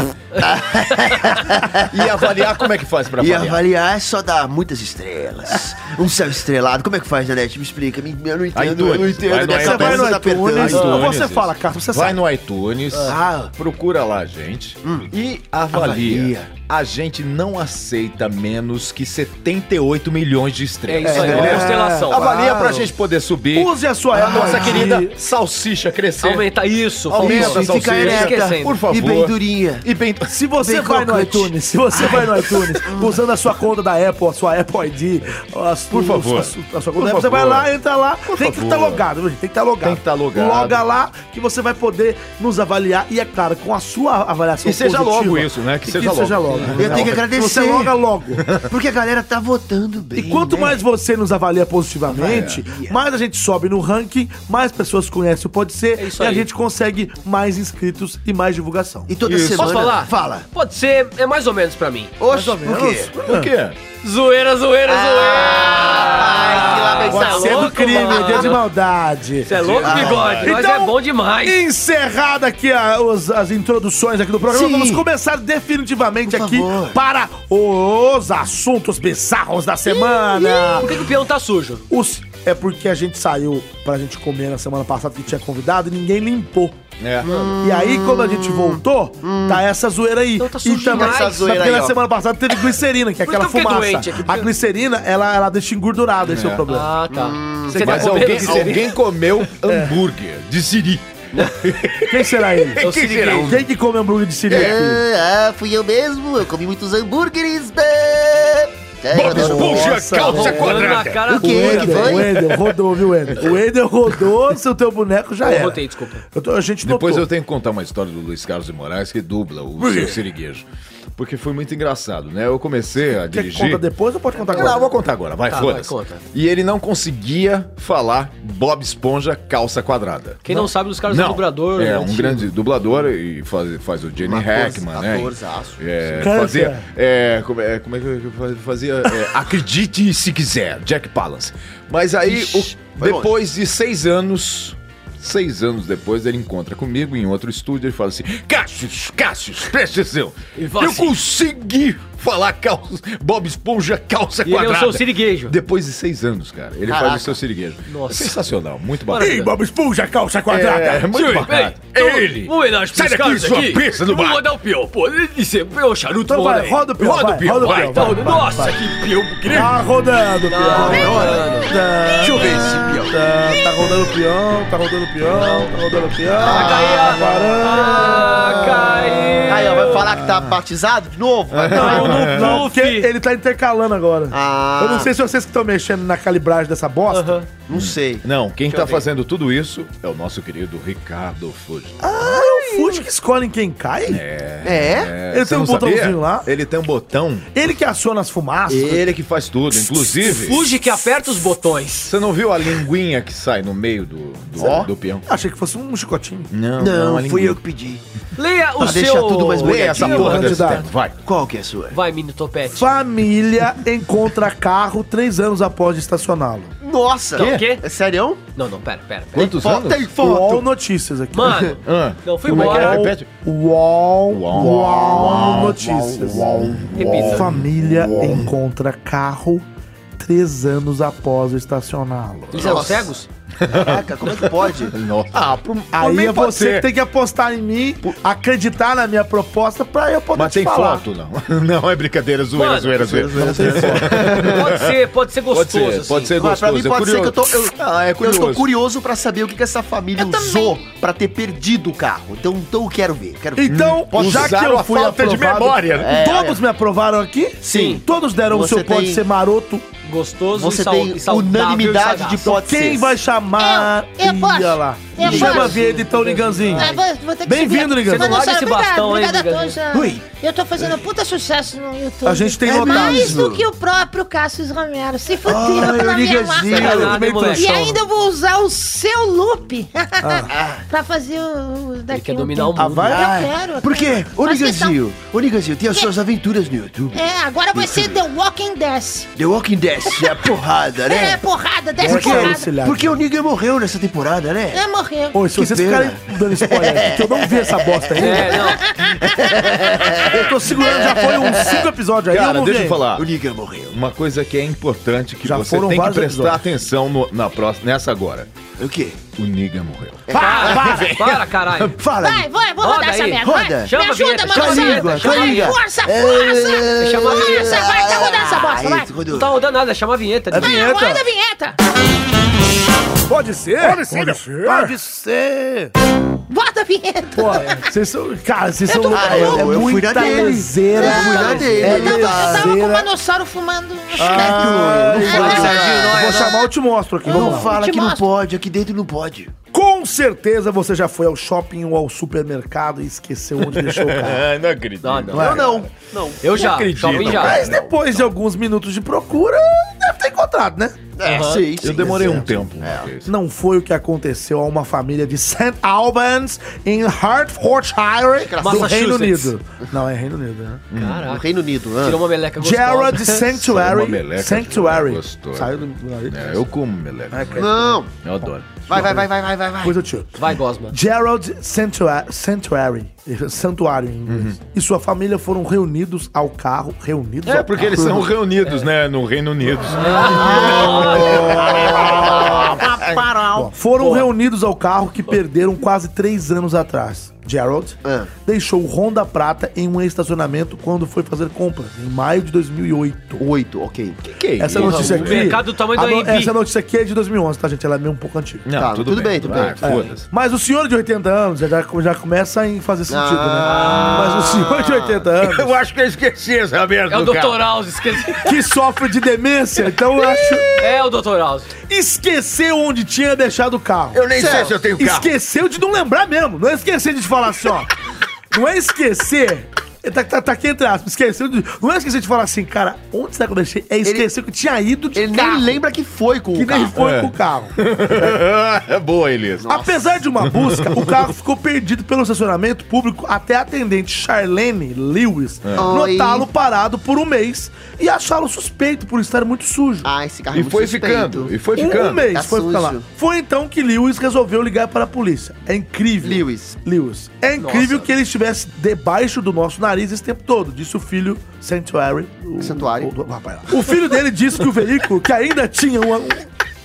E avaliar, como é que faz pra E avaliar? avaliar é só dar muitas estrelas. um céu estrelado. Como é que faz, Janete? Me explica. Me, eu não entendo. Eu não iTunes. Vai entendo no dessa Você vai iTunes. dessa no iTunes, apertando. apertando. você fala, cara, você Vai sabe. no iTunes, Ah. procura lá a gente e avalia. Avalia. A gente não aceita menos que 78 milhões de É estrelas. isso aí, entendeu? é constelação. Avalia Claro. pra gente poder subir. Use a sua a nossa emoji. querida salsicha crescer. Aumenta isso. Aumenta Paulo. essa fica salsicha. ereta. Esquecendo. Por favor. E bem durinha. E bem- Se você Bem vai no crocante. iTunes, se você vai no iTunes, usando a sua conta da Apple, a sua Apple ID, a sua, Por favor. a sua, a sua Por conta da Apple, você favor. vai lá, entra lá, tem que favor. estar logado, viu, gente? tem que estar logado. Tem que tá logado. Loga lá que você vai poder nos avaliar e, é claro, com a sua avaliação E seja positiva, logo isso, né? Que e seja logo. Eu tenho que agradecer. Você loga logo. Porque a galera tá votando bem. E quanto né? mais você nos avalia positivamente, mais a gente sobe no ranking, mais pessoas conhecem o Pode Ser É isso e a aí. gente consegue mais inscritos e mais divulgação. E toda Isso. semana. Posso falar? Fala. Pode ser, é mais ou menos pra mim. Oxe, ou por menos. quê? Por quê? Zoeira, zoeira, Ai, que zoeira. lá Pode ser do é crime, tá mano. dia de maldade. Então, Você é louco, bigode? Nós é bom demais. Encerrada aqui a- os- as introduções aqui do programa, Sim. vamos começar definitivamente Por aqui favor. para os assuntos bizarros da semana. Por que, que o peão tá sujo? Os- é porque a gente saiu pra gente comer na semana passada que tinha convidado e ninguém limpou. É. E aí, quando a gente voltou, tá essa zoeira aí. Então tá sujo demais. Essa zoeira mas porque aí, na ó. semana passada teve glicerina, que é Por isso aquela que eu fumaça. fiquei doente aqui, a porque- glicerina, ela, ela deixa engordurado, esse é o problema. Ah, tá. Você Mas comendo alguém, isso? alguém comeu hambúrguer de siri. Quem será ele? Eu sei será? que- Quem que come hambúrguer de siri É. aqui? Ah, ah, fui eu mesmo. Eu comi muitos hambúrgueres. bé. É, eu Bob adoro Esponja, nossa, rolando calça Olhando Tá na quadrada. cara O quê? dura, Que velho. foi? O Ender rodou, viu, Ender? O Ender rodou, seu teu boneco já Eu era. rotei, desculpa. Eu tô- a gente Depois notou. eu tenho que contar uma história do Luiz Carlos de Moraes que dubla o seu siriguejo. porque foi muito engraçado, né? Eu comecei a Quer que dirigir. conta depois ou pode contar Não, eu agora? vou contar agora, vai, Tá, foda-se. vai, conta. E ele não conseguia falar Bob Esponja calça quadrada. Quem é não, sabe, os caras do dublador. né? É, um antigo. grande dublador e faz, faz o Jenny Hackman, né? atorzaço. É, Câncer. fazia. É, como, é, como é que eu fa- fazia? É, acredite se quiser, Jack Palance. Mas aí, o- Ixi, foi depois de seis anos. Seis anos depois, ele encontra comigo em outro estúdio e fala assim: Cassius, Cassius, preste atenção. Ele fala eu assim- consegui falar calça, Bob Esponja calça E ele é o quadrada. seu sirigueijo. Depois de seis anos, cara. Ele Caraca. faz o seu sirigueijo. Nossa. Sensacional, muito Maravilha. Ih, bacana. Bob Esponja, calça quadrada. É, é muito Sim, bacana. bem, então, Ele! Uma homenagem Sai pros daqui, caras sua aqui. presa do Eu bar. Vou dar o pior. Pô, ele disse, o charuto Então vou vai, dar aí. roda o pior, Roda vai, o pior. roda o vai, pior, então. vai, vai, Nossa, vai. que pior Tá grande. rodando, Tá peão. rodando. Tá, Deixa eu ver esse pião. tá, tá rodando peão, tá rodando peão, tá rodando peão. Tá Vai cair a- Ah, caiu. Aí, ó, vai falar que tá batizado de novo? Vai Não, falar- não, não, Tá porque Luffy. ele tá intercalando agora. Ah. Eu não sei se vocês que estão mexendo na calibragem dessa bosta. Aham. Não sei. Não, quem tá fazendo tudo isso é o nosso querido Ricardo Fuji. É o Fute que escolhe quem cai? É? ele tem um botãozinho lá. Ele tem um botão. Ele que aciona as fumaças. Ele que faz tudo, inclusive. Fuji que aperta os botões. Você não viu a linguinha que sai no meio do, do, Ó. do peão? Achei que fosse um chicotinho. Não, é fui eu que pedi. Leia o Pra seu... deixar tudo mais Lê essa Aqui, porra ó, desse candidato. tempo, vai. Qual que é a sua? Vai, mini topete. Família encontra carro três anos após estacioná-lo. Nossa! Quê? É sério? Não, não, pera, pera, pera. Quantos Foto, anos? Tem UOL foto. Notícias aqui. Mano, Ah, não, fui como é que é? embora. Repete. UOL, Uau, UOL, uau, Notícias. uau, uau, Repita. Família encontra carro três anos após estacioná-lo. Eles eram Nossa. cegos? Caraca, como é que pode? Nossa. Ah, pro, Aí é você que tem tem que apostar em mim, acreditar na minha proposta pra eu poder Mas te tem falar. foto, não. Não, é brincadeira, zoeira, Mano, zoeira, zoeira. Pode ser, pode ser Pode gostoso. assim. ser, pode ser Mas Ah, pra gostoso. mim é pode ser que eu tô. curioso. Eu, Ah, é eu estou curioso. curioso pra saber o que, que essa família Eu usou pra ter perdido o carro. Então, então eu quero ver. Quero ver. Então, Pode já Hum. usar que eu a fui falta de aprovado- memória, né? É, todos me aprovaram aqui? Sim. Todos deram Você o seu pode tem- ser maroto. Gostoso Você e, sal... tem e saudável unanimidade e sagaz. de pode Quem ser. vai chamar? Eu- eu posso. Ia lá. Eu Chama a posso. vinheta então, Liganzinho. Ah, vou- vou ter que Bem-vindo, subir. Liganzinho. Mano, Larga só- esse obrigado, bastão aí, obrigado a todos. Liganzinho. Já- Ui. Eu tô fazendo um puta sucesso no YouTube. A gente tem É notado. Mais mesmo? do que o próprio Cassius Romero. Se fudeu Ai, o na minha Liganzinho, máscara. Caralho, assim, eu também tô moleque. E achando. ainda eu vou usar o seu loop pra fazer o, o daqui quer um dominar tempo. o mundo. Ah, vai? Eu quero. eu Por quero. quê? Ô, Mas então- que tal- Niganzinho, ô, Niganzinho, tem as suas aventuras no YouTube. É, agora vai ser The Walking Death. The Walking Dead, é a porrada, É, né? porrada, desce Por que porrada. esse lá? Porque o Nigga morreu nessa temporada, né? É, morreu. Ô, se Que vocês pena. ficarem dando spoiler aqui, que eu não vi essa bosta ainda. É, não. Eu tô segurando, já foi uns cinco episódios aí. Cara, não deixa vi. eu falar. O Nigga morreu. Uma coisa que é importante que Já você foram tem que vários prestar episódios. atenção no- na próxima, nessa agora. O quê? O Niga morreu. Para, para, para, caralho. Fala, Vai, vai, vou Roda rodar essa aí, merda. roda. Vai. Chama Me a vinheta, ajuda, mano. chama a vai. vinheta, chama a Vai, vinheta. Força, É, força. chama a vinheta. Força, vai, tá rodando essa Ah, bosta, vai. Então- Não tá rodando nada, chama a vinheta. É vinheta. Ah, roda a vinheta. Pode ser? Pode ser. Pode ser. Bota a vinheta. Pô, vocês são. Cara, vocês são. tô loucos. falando. é Ah, Eu- eu fui na muita dele. lezeira. Eu fui na dele. É Eu tava, eu tava com o lezeira. manossauro fumando. um Ah, não fala, Ah, Serginho, não, Vou chamar, eu te mostro aqui. Não Vamos lá. Eu fala te que não mostro. pode, aqui dentro não pode. Com certeza você já foi ao shopping ou ao supermercado e esqueceu onde deixou o carro. Ah, não acredito. Não, não. é. Eu não. Não. Eu já, acredito, shopping já. cara. Mas depois então. de alguns minutos de procura, deve ter encontrado, né? É, Aham. sei, Eu sim, demorei é um certo. tempo. É. Não foi o que aconteceu a uma família de St. Albans em Hertfordshire, do Massachusetts. Reino Unido. Não, é Reino Unido, né? No Caraca, Reino Unido, né? tirou uma meleca gostosa. Gerard Saiu uma Sanctuary. meleca, Sanctuary. gostoso. Saiu do do nariz. É, eu como meleca. Ah, É, cara. Não. Eu adoro. Vai, vai, vai, vai, vai, vai, vai. Coisa tio. Vai, Gosma. Gerald Santua- Sanctuary, eh, santuário em inglês, Uhum. e sua família foram reunidos ao carro, reunidos É ao porque carro. eles são reunidos, né, no Reino Unido. Bom, foram reunidos ao carro que perderam quase três anos atrás. Gerald Ah. deixou o Honda Prata em um estacionamento quando foi fazer compras, em maio de 2008. um Oito, ok. Que que é Essa isso? notícia o aqui. mercado do tamanho a da no- AMB. Essa notícia aqui é de 2011, tá, gente? Ela é meio um pouco antiga. Não, Tá, tudo, tudo bem, bem, tudo vai, bem. Foda-se. Mas o senhor de 80 anos já, já, já começa a fazer sentido, né? Mas o senhor de 80 anos. Eu acho que eu esqueci essa merda. É o do carro. Dr. House, esqueci. que sofre de demência, então eu acho. É o Dr. House. Esqueceu onde tinha deixado o carro. Eu nem sei se eu tenho carro. Esqueceu de não lembrar mesmo. Não é esquecer de te falar assim, ó. Não é esquecer. Tá, tá, tá aqui entre aspas. Esqueceu de. Não é esquecer de falar assim, cara, onde será que eu deixei? É esquecer que eu tinha ido de Ele é carro. nem lembra que foi com que o carro. nem foi É. com o carro. é boa, Elias. Apesar de uma busca, o carro ficou perdido pelo estacionamento público até a atendente Charlene Lewis É. Oi. notá-lo parado por um mês e achá-lo suspeito por estar muito sujo. Ah, esse carro é E muito foi suspeito. ficando, e foi Um ficando. mês Tá foi ficar lá. sujo. Foi então que Lewis resolveu ligar para a polícia. É incrível. Lewis. Lewis. É incrível Nossa. que ele estivesse debaixo do nosso nariz esse tempo todo, disse o filho Sanctuary. O, Santuário. O, o rapaz lá. O filho dele disse que o veículo, que ainda tinha uma.